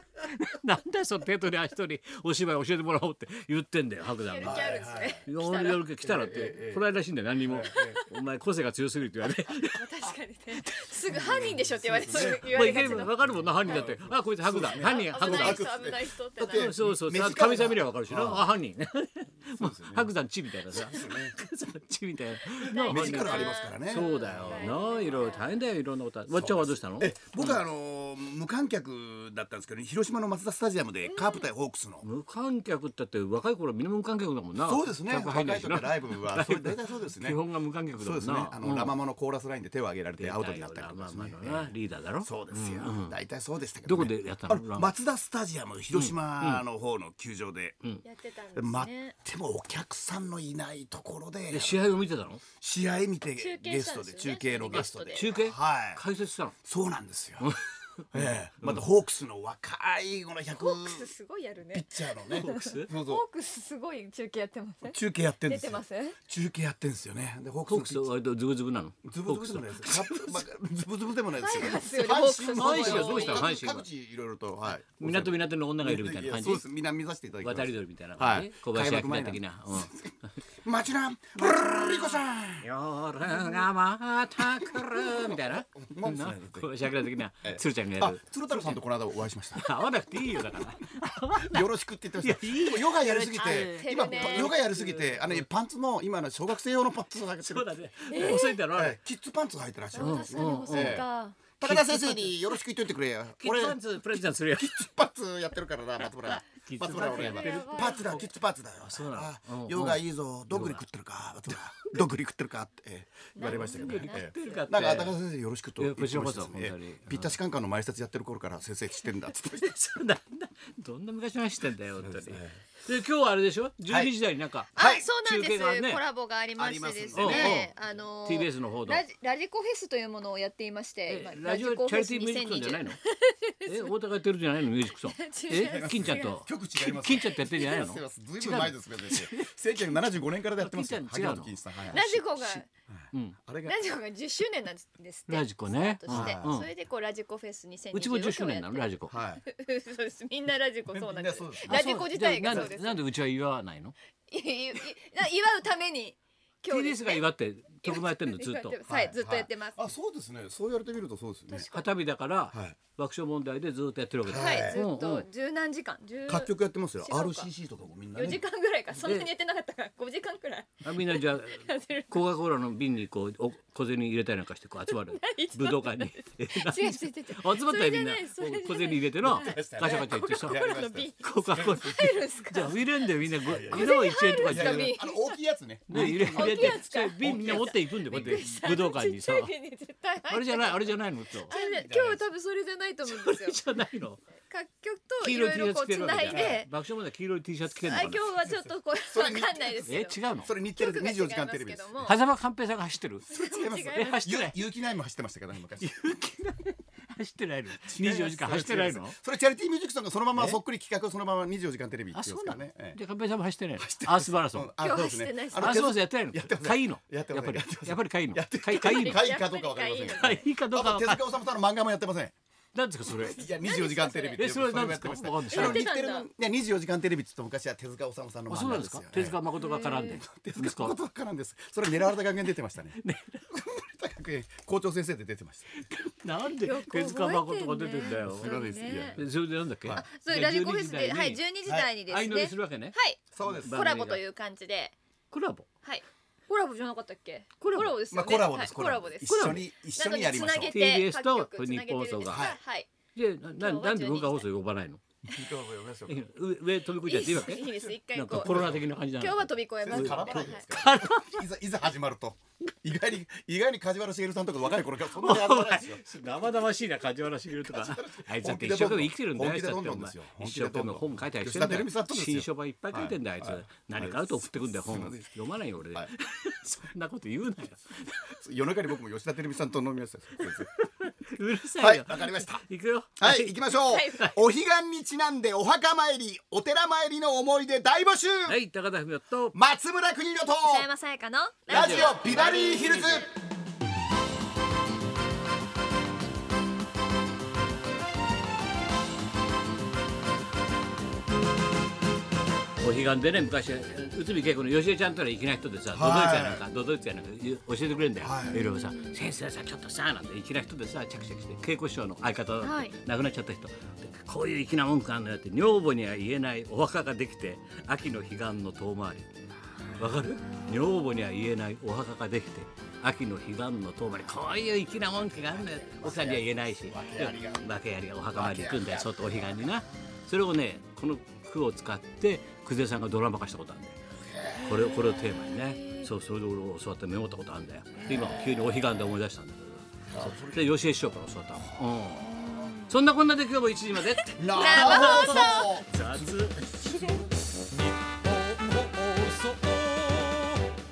なんだよその手取り足取りお芝居教えてもらおうって言ってんだよ白山やるが気。あるんですね。夜夜来たらっえええてえこの間らしいんだよ何にもお前個性が強すぎるって言われてまあ確かにね。すぐ犯人でしょって言われそう言まわあれいがけちればの。わかるもんな犯人だってあこいつハグだ犯人ハ危グなだい人危ない人ってなだっるて。そうそう飯そうから神さん見りゃわかるしなあ犯人ねもう白山地みたいなさ 地みたいなの目犯人力ありますからね。そうだよなあいろいろ大変だよいろんなことあるわっちゃんはどうしたのえ僕はあのー無観客だったんですけど広島のマツダスタジアムでカープ対ホークスの、無観客だって若い頃みんな無観客だもんなそうですね客若入いんない時しのなライブはそれ大体そうです ね基本が無観客だそうもですんねなあの、ラママのコーラスラインで手を挙げられてアウトになったりラとかマですねマのなリーダーだろそうですよ、大体そうでしたけどど、こね、でやったあののラママツダスタジアム広島の方の球場で、やってたんでです待ね。ってもお客さんのいないところでで試合を見てたの試合見て中継ゲしスたトんですでよね中継のゲストでゲス中継はい解説したのそうなんですよ、ええ、またホークスの若いこの100ホークスすごいやるピッね。チャーのねホークスそうホそークスすごい中継やってませんう。中継やってん出ですてよません。中継やってんですよねでホホーーククススとの割とズブズブなのズブズブでもないですかまあズブズブでもないですよタイガースより阪神ホークのス方が多い各阪地神は各地いろいろとはい港港の女がいるみたいな感やじそうです南目指していただきます渡り鳥みたいな感じはい小林開幕明前的なうん町なリコさん夜がまた来るみたいなもうなそうですね小林明的な鶴ちゃんがやある鶴太郎さんとこの間お会いしまし会わなくていいよだからた よろしくって言ってましたもうヨガやりすぎて今やってるねヨガやりすぎてあのパンツも今の小学生用のパンツを履いてそうるだね遅いだろあはれいキッズパンツ履いてらっしゃる確かにもうそうか。高田先生によろしく言っといてくれよキッズパンツプレゼントするよキッズパンツやってるからな松村キッズ松パ村ンツや俺ってるパンツだキッズパンツだよそうなのあうんヨガいいぞどんぐり食ってるか松村どんぐり食ってるかってえー言われましたけどねえてるかっーてなんか高田先生よろしくとい言やってましたこちらこそね本当にえーぴったしカンカンの前説やってる頃から先生知ってんだっつってましたそうなんだどんな昔の話してんだよ本当にで今日はあれでしょ12時台になんかあ、はいそうなんで中継がす、ねコラボがありましてですありますんでね。あのー TBS の方のラジラジコフェスというものをやっていまして、え今ラジオチャリティーミュージックソンじゃないのえ大高やってるじゃないのミュージックソン 違いえます金ちゃんと局違います金ちゃんとやってんじゃないの すいませんずいぶん前ですけどね1975年からやってますよ金ち萩ゃん違うの本欽一さんはいラジコがあれがラジコが10周年なんですって。ラジコねスタートしてうんそれでこうラジコフェス2020うちも10周年なのラジコはい コ。そうです。みんなラジコそうなんですみんなそうで。すあラジコ自体がじゃそあうです。なんでなんでうちは祝わないのいいいいな祝うために TBS がね祝って特番やってんのずっ祝とってますはい、ずっとやってます。あそうですねそう言われてみるとそうですよね片日だからはい爆笑問題でずっとやってるわけだはい、ずうんっうとん十何時間、十各局やってますよ静岡 RCC とかもみんな4時ね間ぐらいか、そんなにやってなかったから、5時間くらいあみんなじゃあやってる。コカ・コーラの瓶にこうお小銭入れたりなんかしてこう集まる武道館にえなん違う違う違う違う。 集まったよみんな それじゃいそれじゃい小銭入れて のましたねガチャガチャ言ってさコカコーラの瓶コカ・コーラ入るんすかじゃあ入れんだよみんなご色は1円とか入るんですかあの大きいやつねね入れ入れ大きいてやつか瓶みんな持っていくんだよこうやって武道館にさちっちゃい瓶に絶対入あれじゃないないあれじゃないのと今日多分それじゃないと思うんですよじゃないの各局と黄い色いろ T いシろャツ着こうてるわけじゃ繋いんで爆笑問題黄色い T シャツ着てるのあか今な日はちょっとこれわかんないですえよ違うのそれ日テレで局24時が違い間ますテレビですけども狭間寛平さんが走ってる違います違いえます走ってない 有機ナイム走ってましたからね昔走って ないの24時間走ってないのそれチャリティーミュージックさんがそのままそっくり企画をそのまま24時間テレビってあ言そうんうでなすのからねえじゃあ寛平さんも走ってないのえ走ってアースマラソそンうあ今日そうですね走ってないですあアのースマラソンやってないのやってませんかいいのやってませんやっぱやってませりやんっぱりかいいのやってかいかいいのかいかどうかわかりませんけどかいいかどうあかと手わかん塚治虫さんの漫画もやってませんなんですかそれいや24時間テレビってえそれは何もですかやってわかまんなしいたあのやって日たんだテレのね24時間テレビって言うと昔は手塚治虫さんのあ漫そうな画んでですすかよね手塚誠が絡んで手です塚か誠が絡んですそれ狙われた学園出てましたね高く校長先生で出てましたなんでよく覚手えてんね塚誠が出てんだよすごいですいやでそれでなんだっけあそういうラジコフェスで、はい、12時台にです相乗りすねるわけねはいそうです番組がコラボという感じでコラボはいコラボじゃなかったっけコラボですまよあねコラボです、はいコラボです一緒に一緒にやりましょうなのにつなげ TBS てと各局つなげてるんです日本放送がはいはいでなな今日はなんで12文化放送呼ばないのコラボやりましょういいの上上飛び越えちゃっていいわけいいです一回なんかこうコロナ的な感じなの今日は飛び越えます全ね然は絡まないですからいざいざ始まると意外に意外に梶原茂さんとか若い頃からそんなに始まらないですよ生々しいな梶原茂とかあいつだって一本生気でど懸命生んどんきてるんだよあいつだってお本気でどんどん前一生懸命本ですよ書いたりして吉田照美さんとですよ新書版いっぱい書いてんだよあいつはい何かあると送ってくんだよ本はいすいません読まないよ俺はい そんなこと言うな よ夜中に僕も吉田照美さんと飲みましたうるさはいいよわかりました行くよはい行きましょう、はいお彼岸にちなんでお墓参りお寺参りの思い出大募集、はい高田文夫と松村邦洋と北山さやかのラジオビバリーヒルズお彼岸でね昔内海恵子の芳恵ちゃんとら粋な人でさ、はいドドイツやなんかドドイツやなんか言う教えてくれるんだよ、はいいろいろさ「先生さちょっとさ」なんて粋な人でさチャキチャキして恵子師匠の相方だって、はい亡くなっちゃった人でこういう粋な文句あんのよって女房には言えないお墓ができて秋の彼岸の遠回りわかる女房には言えないお墓ができて秋の彼岸の遠回りこういう粋な文句があるんだよ奥さんには言えないしけありが訳ありがお墓参り行くんだよ外お彼岸になそれをねこの句を使って久世さんがドラマ化したことあるんだよこれをこれをテーマにねそうそれで俺を教わってメモったことあるんだよで今急にお彼岸で思い出したんだけどそうそれで吉江師匠から教わったの、うん、そんなこんなで今日も1時まで生生放送